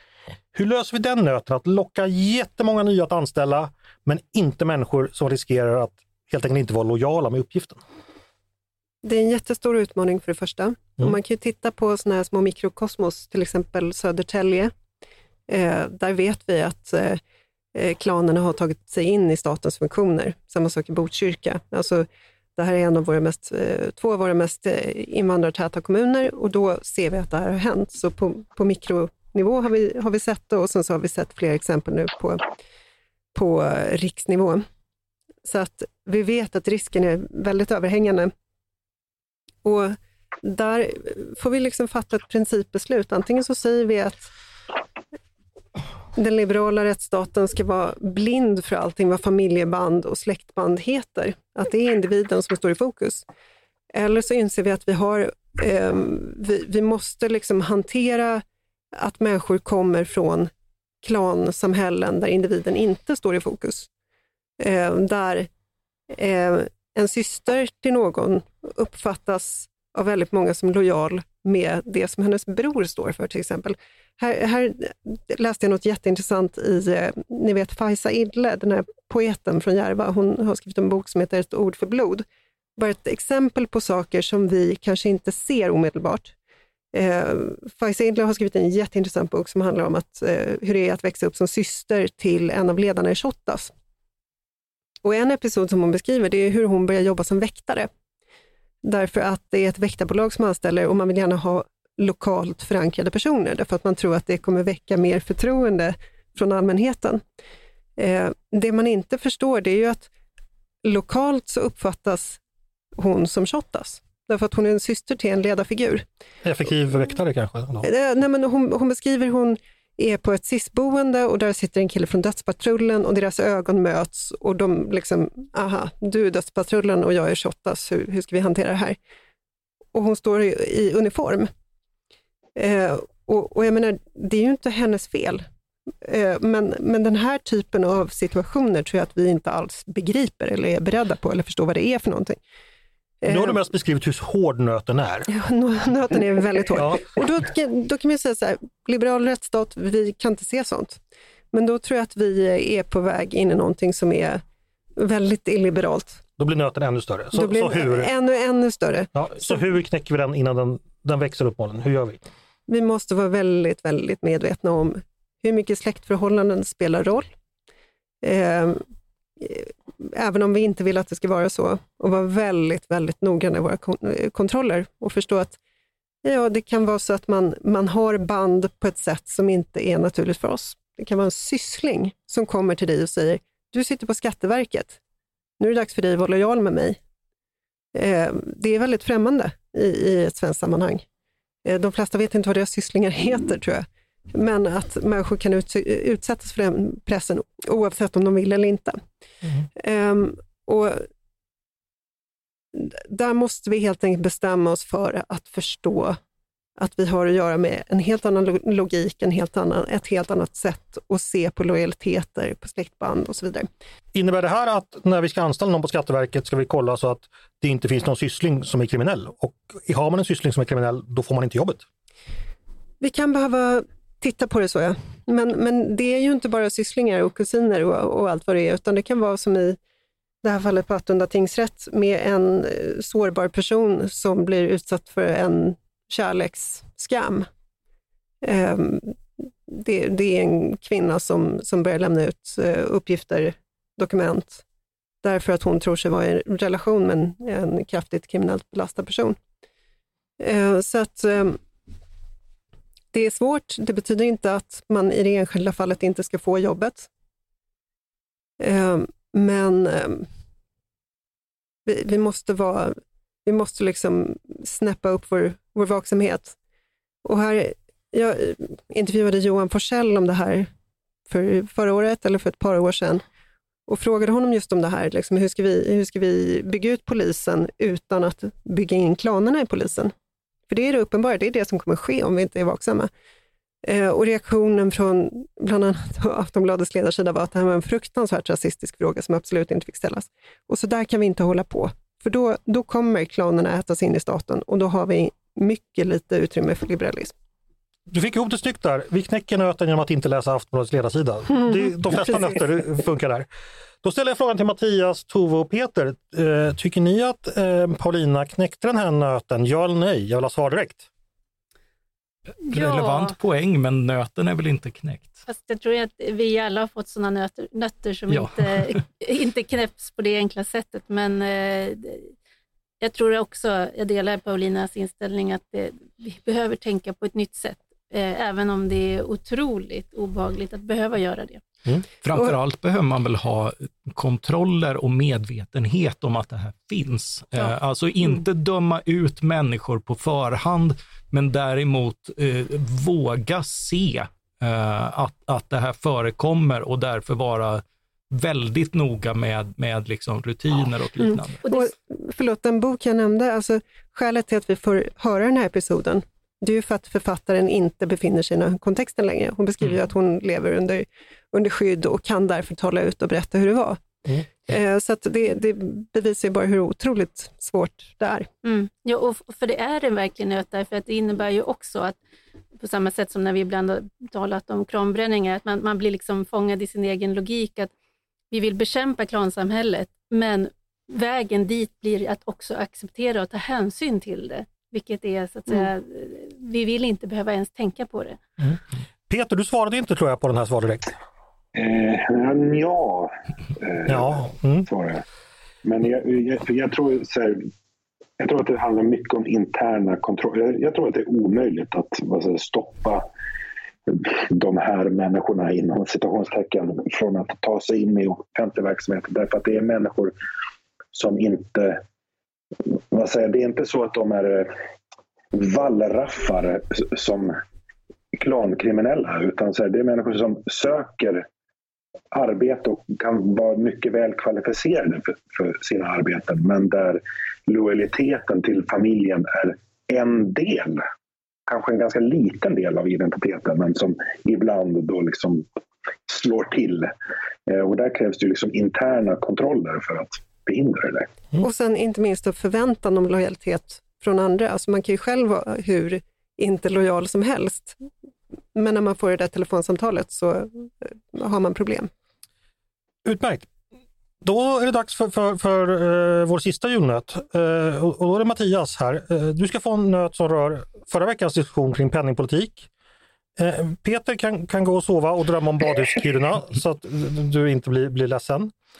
Hur löser vi den nöten att locka jättemånga nya att anställa, men inte människor som riskerar att helt enkelt inte vara lojala med uppgiften? Det är en jättestor utmaning för det första. Mm. Och man kan ju titta på sådana här små mikrokosmos, till exempel Södertälje. Eh, där vet vi att eh, eh, klanerna har tagit sig in i statens funktioner. Samma sak i Botkyrka. Alltså, det här är en av våra mest, eh, två av våra mest eh, invandrartäta kommuner och då ser vi att det här har hänt. Så på, på mikronivå har vi, har vi sett det och sen så har vi sett fler exempel nu på, på eh, riksnivå. Så att vi vet att risken är väldigt överhängande. Och där får vi liksom fatta ett principbeslut. Antingen så säger vi att den liberala rättsstaten ska vara blind för allting vad familjeband och släktband heter. Att det är individen som står i fokus. Eller så inser vi att vi, har, eh, vi, vi, måste liksom hantera att människor kommer från klansamhällen där individen inte står i fokus. Eh, där eh, en syster till någon uppfattas av väldigt många som lojal med det som hennes bror står för till exempel. Här, här läste jag något jätteintressant i, eh, ni vet Faiza Idle, den här poeten från Järva, hon har skrivit en bok som heter Ett ord för blod. Bara ett exempel på saker som vi kanske inte ser omedelbart. Eh, Faiza Idle har skrivit en jätteintressant bok som handlar om att, eh, hur det är att växa upp som syster till en av ledarna i Shottaz. Och en episod som hon beskriver det är hur hon börjar jobba som väktare. Därför att det är ett väktarbolag som anställer och man vill gärna ha lokalt förankrade personer, därför att man tror att det kommer väcka mer förtroende från allmänheten. Eh, det man inte förstår det är ju att lokalt så uppfattas hon som Shottaz, därför att hon är en syster till en ledarfigur. Effektiv väktare kanske? Eh, nej, men hon, hon beskriver hon är på ett SIS-boende och där sitter en kille från Dödspatrullen och deras ögon möts och de liksom, aha, du är Dödspatrullen och jag är Shottaz, hur, hur ska vi hantera det här? Och hon står i, i uniform. Eh, och, och, jag menar, det är ju inte hennes fel. Eh, men, men den här typen av situationer tror jag att vi inte alls begriper eller är beredda på eller förstår vad det är för någonting. Nu har du mest beskrivit hur hård nöten är. Ja, nöten är väldigt hård. ja. Och då, då kan man säga så här, liberal rättsstat, vi kan inte se sånt. Men då tror jag att vi är på väg in i någonting som är väldigt illiberalt. Då blir nöten ännu större. Så, då blir så hur? Ännu, ännu större. Ja, så, så hur knäcker vi den innan den, den växer upp? Hur gör vi? Vi måste vara väldigt, väldigt medvetna om hur mycket släktförhållanden spelar roll. Eh, även om vi inte vill att det ska vara så, och vara väldigt, väldigt noggranna i våra eh, kontroller och förstå att ja, det kan vara så att man, man har band på ett sätt som inte är naturligt för oss. Det kan vara en syssling som kommer till dig och säger, du sitter på Skatteverket, nu är det dags för dig att vara lojal med mig. Eh, det är väldigt främmande i, i ett svenskt sammanhang. Eh, de flesta vet inte vad deras sysslingar heter, tror jag. Men att människor kan ut, utsättas för den pressen oavsett om de vill eller inte. Mm. Um, och där måste vi helt enkelt bestämma oss för att förstå att vi har att göra med en helt annan logik, en helt annan, ett helt annat sätt att se på lojaliteter, på släktband och så vidare. Innebär det här att när vi ska anställa någon på Skatteverket ska vi kolla så att det inte finns någon syssling som är kriminell? Och har man en syssling som är kriminell, då får man inte jobbet? Vi kan behöva titta på det så ja. Men, men det är ju inte bara sysslingar och kusiner och, och allt vad det är, utan det kan vara som i det här fallet på Attunda tingsrätt med en eh, sårbar person som blir utsatt för en kärleksskam. Ehm, det, det, är en kvinna som, som börjar lämna ut eh, uppgifter, dokument, därför att hon tror sig vara i en relation med en, en kraftigt kriminellt belastad person. Ehm, så att ehm, det är svårt. Det betyder inte att man i det enskilda fallet inte ska få jobbet. Ehm, men ehm, vi, vi, måste vara, vi måste liksom snäppa upp vår, vår vaksamhet. Och här, jag intervjuade Johan Forsell om det här för förra året eller för ett par år sedan och frågade honom just om det här. Liksom, hur, ska vi, hur ska vi bygga ut polisen utan att bygga in klanerna i polisen? För det är det uppenbara, det är det som kommer ske om vi inte är vaksamma. Eh, och reaktionen från bland annat Aftonbladets ledarsida var att det här var en fruktansvärt rasistisk fråga som absolut inte fick ställas. Och så där kan vi inte hålla på, för då, då kommer klanerna ätas in i staten och då har vi mycket lite utrymme för liberalism. Du fick ihop det snyggt där. Vi knäcker nöten genom att inte läsa Aftonbladets ledarsida. Mm. de flesta nötter funkar där. Då ställer jag frågan till Mattias, Tove och Peter. Eh, tycker ni att eh, Paulina knäckte den här nöten? Ja eller nej? Jag vill ha svar direkt. Ja. Relevant poäng, men nöten är väl inte knäckt? Fast jag tror att vi alla har fått sådana nötter, nötter som ja. inte, inte knäpps på det enkla sättet. Men eh, jag tror också, jag delar Paulinas inställning att det, vi behöver tänka på ett nytt sätt. Eh, även om det är otroligt obehagligt att behöva göra det. Mm. Framförallt behöver man väl ha kontroller och medvetenhet om att det här finns. Ja. Eh, alltså mm. inte mm. döma ut människor på förhand, men däremot eh, våga se eh, att, att det här förekommer och därför vara väldigt noga med, med liksom rutiner och mm. liknande. Mm. Och, förlåt, den bok jag nämnde, alltså, skälet till att vi får höra den här episoden, det är för att författaren inte befinner sig i den kontexten längre. Hon beskriver mm. att hon lever under, under skydd och kan därför tala ut och berätta hur det var. Mm. Eh, så det, det bevisar ju bara hur otroligt svårt det är. Mm. Ja, och för det är en verklig nöt därför att det innebär ju också att på samma sätt som när vi ibland har talat om kranbränningar, att man, man blir liksom fångad i sin egen logik, att vi vill bekämpa klansamhället, men vägen dit blir att också acceptera och ta hänsyn till det. Vilket är så att säga, mm. vi vill inte behöva ens tänka på det. Mm. Peter, du svarade inte tror jag på den här svar direkt. Eh, ja, eh, ja. Mm. svarade Men jag, jag, jag tror så här, jag tror att det handlar mycket om interna kontroller. Jag, jag, tror att det är omöjligt att säga, stoppa de här människorna inom citationstecken från att ta sig in i offentlig verksamhet. Därför att det är människor som inte vad säger, det är inte så att de är eh, wallraffare som klankriminella utan så här, det är människor som söker arbete och kan vara mycket väl kvalificerade för, för sina arbeten men där lojaliteten till familjen är en del, kanske en ganska liten del av identiteten men som ibland då liksom slår till. Eh, och där krävs det liksom interna kontroller för att förhindra det. Mm. Och sen inte minst förväntan om lojalitet från andra. Alltså man kan ju själv vara hur inte lojal som helst. Men när man får det där telefonsamtalet så eh, har man problem. Utmärkt. Då är det dags för, för, för uh, vår sista julnöt. Uh, och, då är det Mattias här. Uh, du ska få en nöt som rör förra veckans diskussion kring penningpolitik. Peter kan, kan gå och sova och drömma om badhuskyrorna så att du inte blir, blir ledsen.